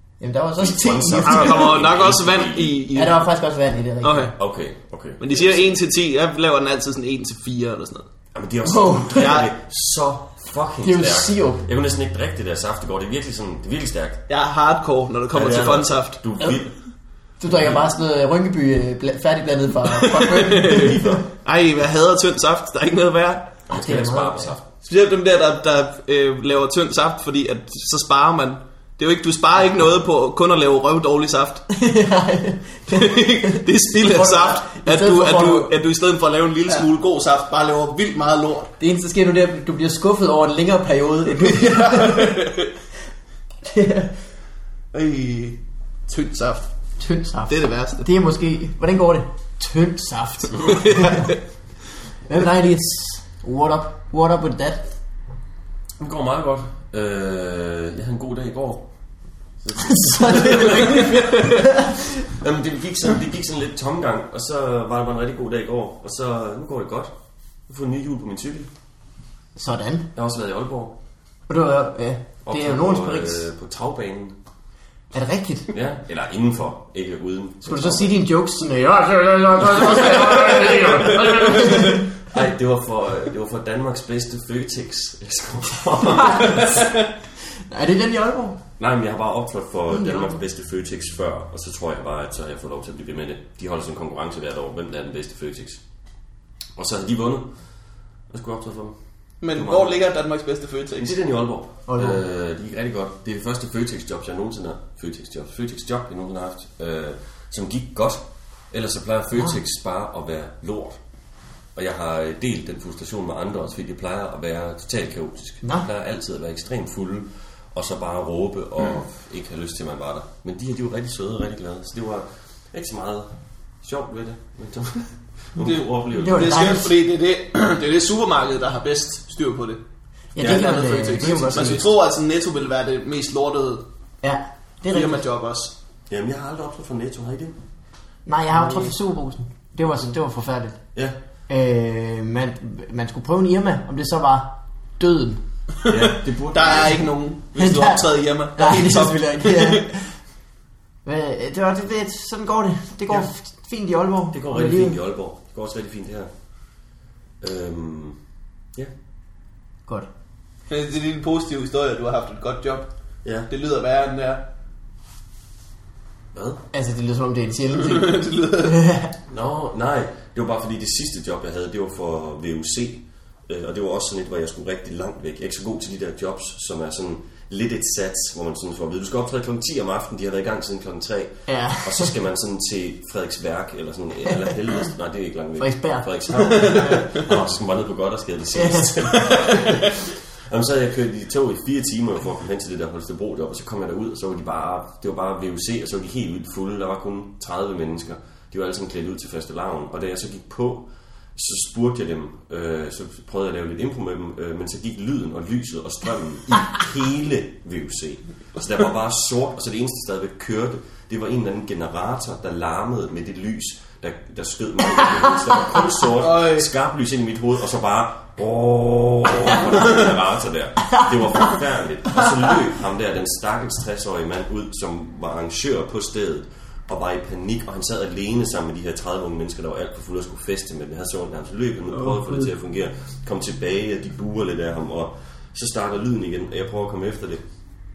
Jamen, der var så også 10 i. Og der kommer nok også vand i... i Ja, der var faktisk også vand i det, rigtigt. okay. Okay, okay. Men de siger 1 til 10, jeg laver den altid sådan 1 til 4 eller sådan noget. Jamen, det er også Wow. oh, jeg er så fucking Det er jo stærkt. sirup. Jeg kunne næsten ikke drikke det der saft i går. Det er virkelig sådan, det er virkelig stærkt. Jeg er hardcore, når det kommer Ja, ja, det til er det. fondsaft. Du er vild. Du drikker bare sådan noget øh, Rynkeby øh, bla- færdigblandet fra fra bønnen. Ej, jeg hader tynd saft, der er ikke noget værd. Jeg det er skal ikke spare meget- på saft. Specielt dem der, der, der øh, laver tynd saft, fordi at, så sparer man. Det er jo ikke, du sparer ikke noget på kun at lave røvdårlig saft. det er spild af saft, I at stedet du, for at, får du, du- at du i stedet for at lave en lille smule god saft, bare laver vildt meget lort. Det eneste, der sker nu, det er, at du bliver skuffet over en længere periode. End du... det er Øj, tynd saft. tynd saft. Det er det værste. Det er måske... Hvordan går det? Tynd saft. Hvad med dig, Elias? What up? What up with that? Det går meget godt. Øh, jeg havde en god dag i går. Så er det Jamen, det gik sådan, det gik sådan lidt tomgang, og så var det bare en rigtig god dag i går. Og så, nu går det godt. Jeg har fået en ny hjul på min cykel. Sådan. Jeg har også været i Aalborg. Og du er, ja, det er jo Optog Nordens på, Paris. øh, på tagbanen. Er det rigtigt? Ja, eller indenfor, ikke uden. Skulle du så sige dine jokes sådan, ja, Nej, det var for, øh, det var for Danmarks bedste Føtex. Jeg skulle er det den i Aalborg? Nej, men jeg har bare optrådt for Danmarks bedste Føtex før, og så tror jeg bare, at så har jeg fået lov til at blive ved med det. De holder sådan en konkurrence hvert år, hvem der er den bedste Føtex. Og så har de vundet, og skulle jeg optræde for dem. Men Det var- hvor ligger Danmarks bedste Føtex? Men det er den i Aalborg. Aalborg. Øh, det gik rigtig godt. Det er det første Føtex-job, jeg nogensinde har Føtex-job. Føtex-job, jeg nogensinde har haft, øh, som gik godt. Ellers så plejer Føtex bare at være lort. Og jeg har øh, delt den frustration med andre også, fordi det plejer at være totalt kaotisk. Nå. Det plejer altid at være ekstremt fulde, og så bare råbe og ikke have lyst til, at man var der. Men de her, de var rigtig søde og rigtig glade, så det var ikke så meget sjovt ved det. Men det var nogle gode oplevelser. det var Det er skønt, dejligt. fordi det er det, det er det supermarked, der har bedst styr på det. Ja, det er klart, andet øh, Føtex. det er jo godt Man set. skulle tro, at sådan Netto ville være det mest lortede Ja, det er rigtigt. firmajob også. Jamen, jeg har aldrig optrådt for Netto, har I det? Nej, jeg har jo truffet Superbrusen. Det var, det var forfærdeligt. Ja. Øh, man, man skulle prøve en Irma, om det så var døden. ja det burde Der er ikke nogen, hvis du Der- optræder hjemme. Der Nej, er en det top. synes vi da ikke. Ja. Men, det var, det, det, sådan går det. Det går ja. fint i Aalborg. Det går Med rigtig livet. fint i Aalborg. Det går også rigtig fint her. Øhm, ja. Godt. Det er din positive historie, at du har haft et godt job. ja. Det lyder værre end det er. Hvad? Altså, det lyder som om, det er en sjælden ting. det lyder... Nå, nej. Det var bare fordi det sidste job, jeg havde, det var for VUC. Øh, Og det var også sådan et, hvor jeg skulle rigtig langt væk. Jeg er ikke så god til de der jobs, som er sådan lidt et sats, hvor man sådan får at vide, du skal optræde kl. 10 om aftenen, de har været i gang siden kl. 3. Ja. Og så skal man sådan til Frederiksværk, eller sådan, eller heldigvis, nej, det er ikke langt væk. Frederiksberg. Frederikshavn. Nå, så skal man bare ned på Goddersgade det sidste. Jamen, så havde jeg kørt i tog i fire timer for at komme hen til det der Holstebro deroppe, og så kom jeg derud, og så var de bare, det var bare VUC, og så var de helt vildt fulde. Der var kun 30 mennesker. De var alle sammen klædt ud til faste lavn, og da jeg så gik på, så spurgte jeg dem, øh, så prøvede jeg at lave lidt impro med dem, øh, men så gik lyden og lyset og strømmen i hele VUC. Så Altså, der var bare sort, og så det eneste, der stadigvæk kørte, det var en eller anden generator, der larmede med det lys, der, der skød mig. Så der var kun sort, skarpt lys ind i mit hoved, og så bare... Åh, den generator der. Det var forfærdeligt. Og så løb ham der, den stakkels 60-årige mand, ud, som var arrangør på stedet og var i panik, og han sad alene sammen med de her 30 unge mennesker, der var alt for fulde og skulle feste med den her sort nærmest løb, og nu prøvede at få det til at fungere. Kom tilbage, og de buer lidt af ham, og så starter lyden igen, og jeg prøver at komme efter det.